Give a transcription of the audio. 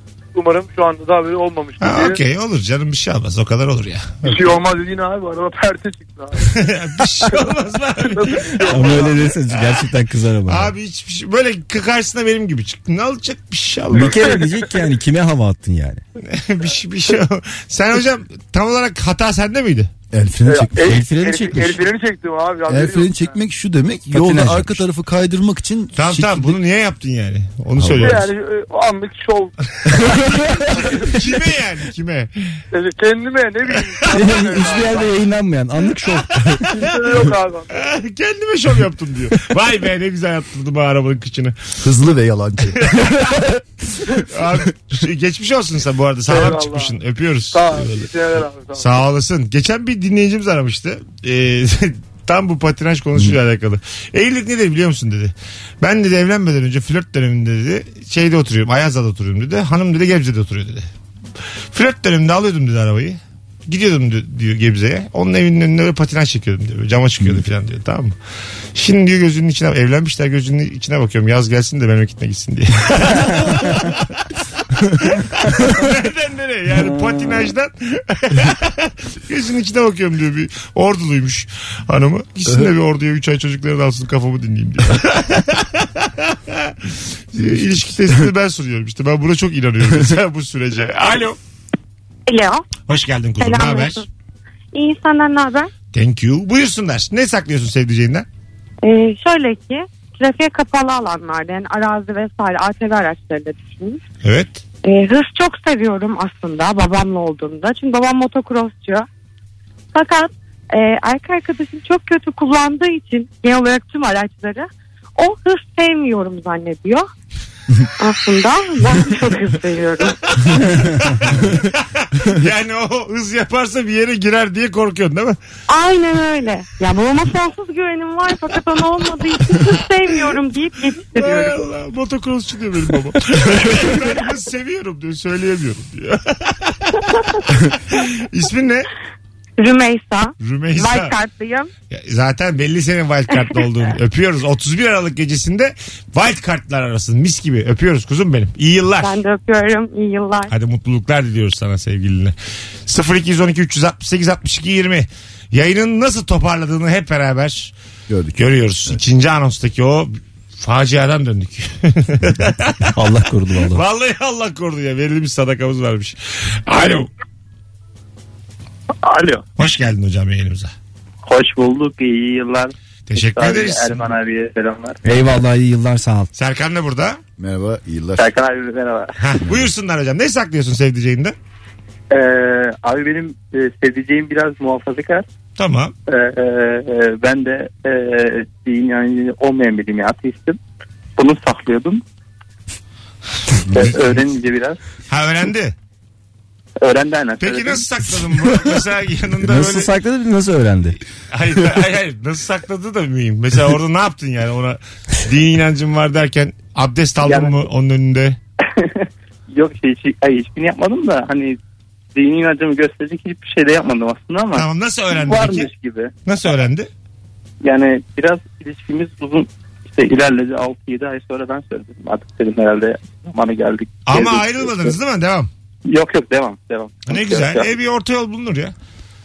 Umarım şu anda da haberi olmamıştır. Ha, diye. okey olur canım bir şey olmaz o kadar olur ya. Bir şey olmaz dediğin abi araba perte çıktı abi. bir şey olmaz lan. Ama öyle deseniz gerçekten kızar ama. Abi hiçbir şey böyle k- karşısına benim gibi çık. Ne olacak bir şey olmaz. Bir kere diyecek ki yani kime hava attın yani. bir şey, bir şey olmaz. Sen hocam tam olarak hata sende miydi? El freni çekmiş. El, El freni çekmiş. El freni çektim abi. haberi El yok freni yani. çekmek şu demek yolda yapmış. arka tarafı kaydırmak için Tamam şekilde- tamam bunu niye yaptın yani? Onu Yani söylüyorum. e, anlık şov. kime yani kime? Yani Kendime ne bileyim. Hiçbir yerde yayınlanmayan anlık şok. Kimse de yok abi. Kendime şov yaptım diyor. Vay be ne güzel yaptırdım bu arabanın kıçını. hızlı ve yalancı. Abi, şey, geçmiş olsun sen bu arada. Sağlam Eyvallah. çıkmışsın. Öpüyoruz. Sağ ol. İyi seneler abi. Sağ ol. Sağ olasın. Geçen bir dinleyicimiz aramıştı. Ee, tam bu patinaj konusuyla alakalı. Evlilik nedir biliyor musun dedi. Ben dedi evlenmeden önce flört döneminde dedi. Şeyde oturuyorum. Ayaza'da oturuyorum dedi. Hanım dedi Gebze'de oturuyor dedi. Flört döneminde alıyordum dedi arabayı. Gidiyordum di- diyor Gebze'ye. Onun evinin önüne böyle patinaj çekiyordum diyor. Böyle Cama çıkıyordum falan diyor. Tamam mı? Şimdi diyor gözünün içine evlenmişler gözünün içine bakıyorum. Yaz gelsin de memleketine gitsin diye. Nereden nereye diyor. Yani patinajdan gözünün içine bakıyorum diyor. Bir orduluymuş hanımı. Gitsin de bir orduya 3 ay çocukları da alsın kafamı dinleyeyim diyor. İlişki testini ben sunuyorum işte. Ben buna çok inanıyorum mesela bu sürece. Alo. Alo. Hoş geldin kuzum. Ne haber? Selamünaleyküm. İyi senden ne haber? Thank you. Buyursunlar. Ne saklıyorsun sevdiceğinden? Ee, şöyle ki trafiğe kapalı alanlarda yani arazi vesaire ATV araçları da düşünün. Evet. Ee, hız çok seviyorum aslında babamla olduğumda. Çünkü babam motocrossçu. Fakat e, erkek arkadaşım çok kötü kullandığı için genel olarak tüm araçları o hız sevmiyorum zannediyor. aslında ben çok hız seviyorum. Yani o hız yaparsa bir yere girer diye korkuyorsun değil mi? Aynen öyle. Ya babama sonsuz güvenim var fakat ona olmadığı için hız sevmiyorum deyip Hay geçiştiriyorum. Allah motocrossçu diyor benim babam. ben hız seviyorum diyor söyleyemiyorum diyor. İsmin ne? Rümeysa. Rümeysa. White kartlıyım. Ya Zaten belli senin wildcardlı olduğunu. Öpüyoruz. 31 Aralık gecesinde wildcardlar arasın. Mis gibi. Öpüyoruz kuzum benim. İyi yıllar. Ben de öpüyorum. İyi yıllar. Hadi mutluluklar diliyoruz sana sevgiline. 0212 368 62 20. Yayının nasıl toparladığını hep beraber Gördük. görüyoruz. İkinci anonstaki o faciadan döndük. Allah korudu vallahi. Vallahi Allah korudu ya. Verilmiş sadakamız varmış. Alo. Alo. Hoş geldin hocam yayınımıza. Hoş bulduk. iyi yıllar. Teşekkür Abi, ederiz. Erman abiye selamlar. Eyvallah iyi yıllar sağ ol. Serkan da burada. Merhaba iyi yıllar. Serkan abi merhaba. Heh, buyursunlar hocam. Ne saklıyorsun sevdiceğinden? Ee, abi benim e, sevdiceğim biraz muhafazakar. Tamam. Ee, e, e, ben de e, din yani olmayan bir dini ateistim. Bunu saklıyordum. Ee, öğrenince biraz. Ha öğrendi. Öğrendi aynen. Peki Söyledim. nasıl sakladın bunu? Mesela yanında Nasıl böyle... sakladı nasıl öğrendi? Hayır, hayır, hayır. Nasıl sakladı da mühim. Mesela orada ne yaptın yani ona din inancım var derken abdest aldın Yani- mı onun önünde? Yok şey, şey ay, hiçbirini yapmadım da hani dini inancımı gösterecek hiçbir şey de yapmadım aslında ama. Tamam nasıl öğrendi varmış peki? gibi. Nasıl öğrendi? Yani biraz ilişkimiz uzun işte ilerledi 6-7 ay sonra ben söyledim. Artık dedim herhalde zamanı geldik. Ama Geldik. ayrılmadınız değil mi? Devam. Yok yok devam devam. Ne Yok, güzel. yok. E bir orta yol bulunur ya.